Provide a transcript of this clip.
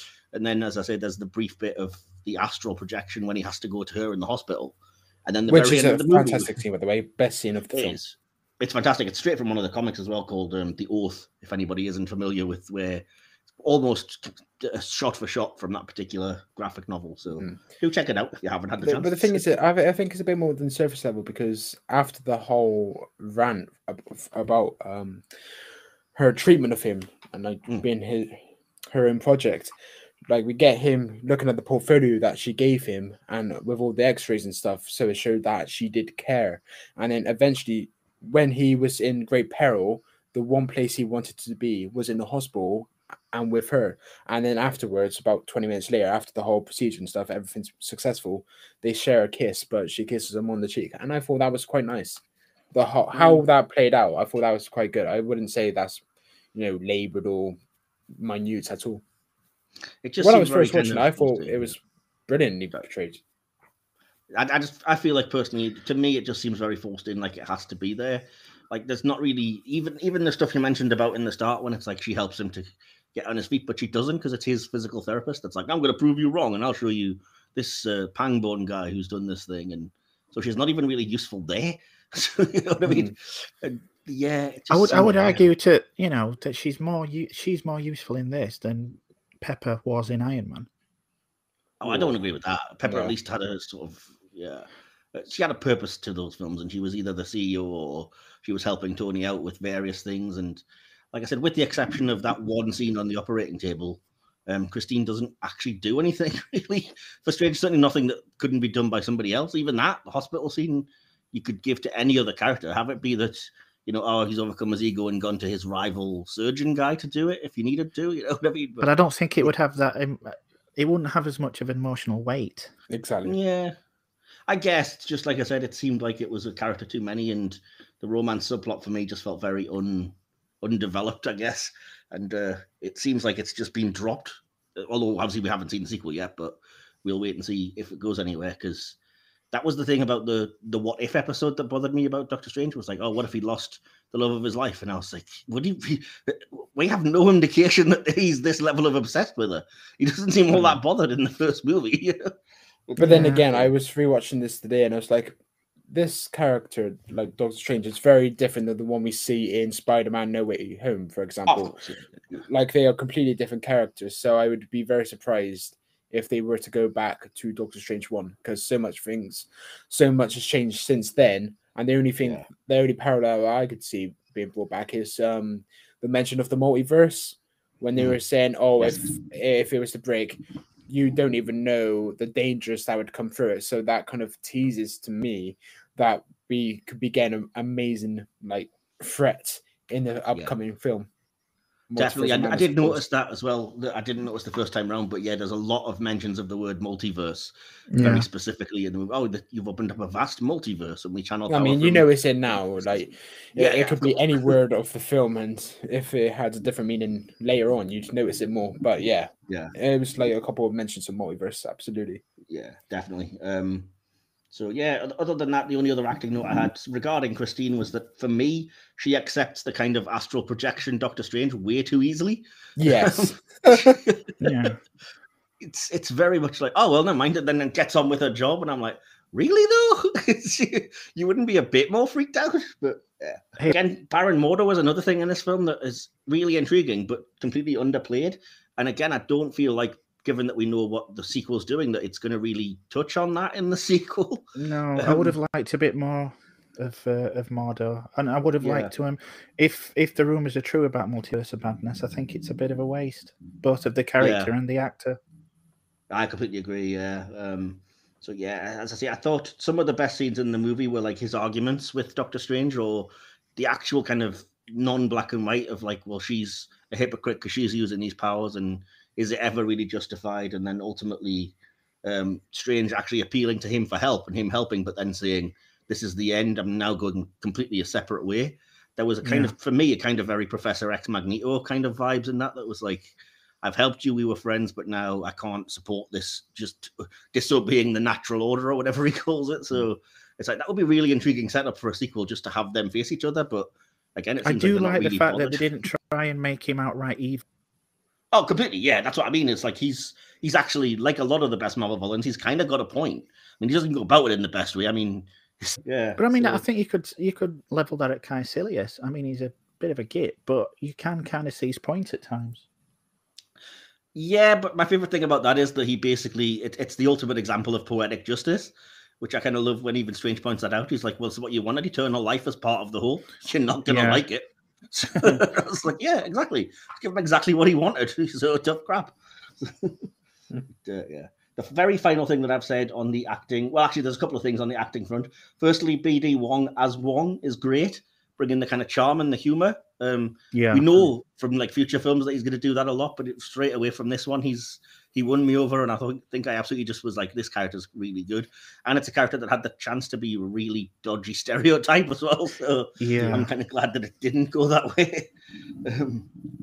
and then as i said there's the brief bit of the astral projection when he has to go to her in the hospital and then the Which very is end a of the movie fantastic scene, by the way. Best scene of the film. is. It's fantastic. It's straight from one of the comics as well, called um, "The Oath." If anybody isn't familiar with where almost shot for shot from that particular graphic novel, so Mm. do check it out if you haven't had the But, chance. but the thing is, that I, I think it's a bit more than surface level because after the whole rant about um, her treatment of him and like Mm. being his, her own project, like we get him looking at the portfolio that she gave him and with all the X-rays and stuff, so it showed that she did care. And then eventually, when he was in great peril, the one place he wanted to be was in the hospital and with her. And then afterwards, about 20 minutes later, after the whole procedure and stuff, everything's successful, they share a kiss, but she kisses him on the cheek. And I thought that was quite nice. The how, mm. how that played out, I thought that was quite good. I wouldn't say that's, you know, labored or minute at all. it just when I was very first watching I thought it was brilliantly portrayed. I, I just I feel like personally, to me, it just seems very forced in. Like it has to be there. Like there's not really even even the stuff you mentioned about in the start when it's like she helps him to get on his feet, but she doesn't because it's his physical therapist. That's like I'm going to prove you wrong, and I'll show you this uh, Pangborn guy who's done this thing, and so she's not even really useful there. So, you know what I mean? And, yeah, I would I would argue to you know that she's more she's more useful in this than Pepper was in Iron Man. Oh, I don't agree with that. Pepper Yeah. at least had a sort of yeah. uh, She had a purpose to those films, and she was either the CEO or she was helping Tony out with various things. And like I said, with the exception of that one scene on the operating table, um, Christine doesn't actually do anything really. For Strange, certainly nothing that couldn't be done by somebody else. Even that the hospital scene, you could give to any other character. Have it be that you know, oh, he's overcome his ego and gone to his rival surgeon guy to do it if you needed to. You know what I mean? But I don't think it would have that. Um, it wouldn't have as much of an emotional weight. Exactly. Yeah. I guess just like I said, it seemed like it was a character too many, and the romance subplot for me just felt very un undeveloped, I guess. And uh, it seems like it's just been dropped. Uh, Although obviously we haven't seen the sequel yet, but we'll wait and see if it goes anywhere. Because that was the thing about the the what if episode that bothered me about Doctor Strange was like, oh, what if he lost the love of his life? And I was like, would he? Be... We have no indication that he's this level of obsessed with her. He doesn't seem all that bothered in the first movie. But then Yeah. again, I was rewatching this today and I was like, this character, like Doctor Strange, is very different than the one we see in Spider Man No Way Home, for example. yeah. Like they are completely different characters. So I would be very surprised if they were to go back to Doctor Strange 1 because so much things, so much has changed since then. And the only thing, Yeah. the only parallel I could see being brought back is um the mention of the multiverse when they Mm. were saying, oh, Yes. if if it was to break, you don't even know the dangers that would come through it. So that kind of teases to me that we could be getting an amazing like threat in the upcoming film. Definitely, I, I did notice that as well. that I didn't notice the first time round, but yeah, there's a lot of mentions of the word multiverse very specifically in the movie. Oh, that you've opened up a vast multiverse, and we channel. I mean, you know it's in now. Like, Yeah, yeah, it yeah, could be any word of the film, and if it had a different meaning later on, you'd notice it more. But yeah, Yeah. it was like a couple of mentions of multiverse. Absolutely. Yeah, definitely. Um, so yeah, other than that, the only other acting note I had regarding Christine was that for me, she accepts the kind of astral projection Doctor Strange way too easily. Yes. Yeah. It's it's very much like, oh well, never mind. And then it gets on with her job, and I'm like, really though? you wouldn't be a bit more freaked out? But yeah. Hey- again, Baron Mordo was another thing in this film that is really intriguing, but completely underplayed. And again, I don't feel like, given that we know what the sequel's doing, that it's going to really touch on that in the sequel. No, I would Um, have liked a bit more of uh, of Mordo, and I would have Yeah. liked to him if if the rumors are true about Multiverse of Madness. I think it's a bit of a waste, both of the character and the actor. I completely agree. Yeah. Um, so yeah, as I say, I thought some of the best scenes in the movie were like his arguments with Doctor Strange, or the actual kind of non-black and white of like, well, she's a hypocrite because she's using these powers, and is it ever really justified? And then ultimately, um, Strange actually appealing to him for help and him helping, but then saying, "This is the end. I'm now going completely a separate way." There was a kind Yeah. of, for me, a kind of very Professor X Magneto kind of vibes in that. That was like, I've helped you, we were friends, but now I can't support this just disobeying the natural order or whatever he calls it. So it's like that would be really intriguing setup for a sequel just to have them face each other. But again, it I do like, like not the really fact that they didn't try and make him outright evil. Oh, completely. Yeah, that's what I mean. It's like he's he's actually like a lot of the best Marvel villains. He's kind of got a point. I mean, he doesn't go about it in the best way. I mean, yeah. But I mean, I think you could you could level that at Kaecilius. I mean, he's a bit of a git, but you can kind of see his point at times. Yeah, but my favorite thing about that is that he basically it, it's the ultimate example of poetic justice, which I kind of love when even Strange points that out. He's like, "Well, so what you wanted eternal life as part of the whole? You're not gonna Yeah. like it." So I was like, "Yeah, exactly. Give him exactly what he wanted." So tough crap. Hmm. But, uh, yeah. The very final thing that I've said on the acting, well, actually, there's a couple of things on the acting front. Firstly, BD Wong as Wong is great, bringing the kind of charm and the humor. Um, Yeah, we know from like future films that he's going to do that a lot, but it, straight away from this one, he's he won me over, and I think think I absolutely just was like, this character's really good, and it's a character that had the chance to be a really dodgy stereotype as well. So yeah. I'm kind of glad that it didn't go that way. Um,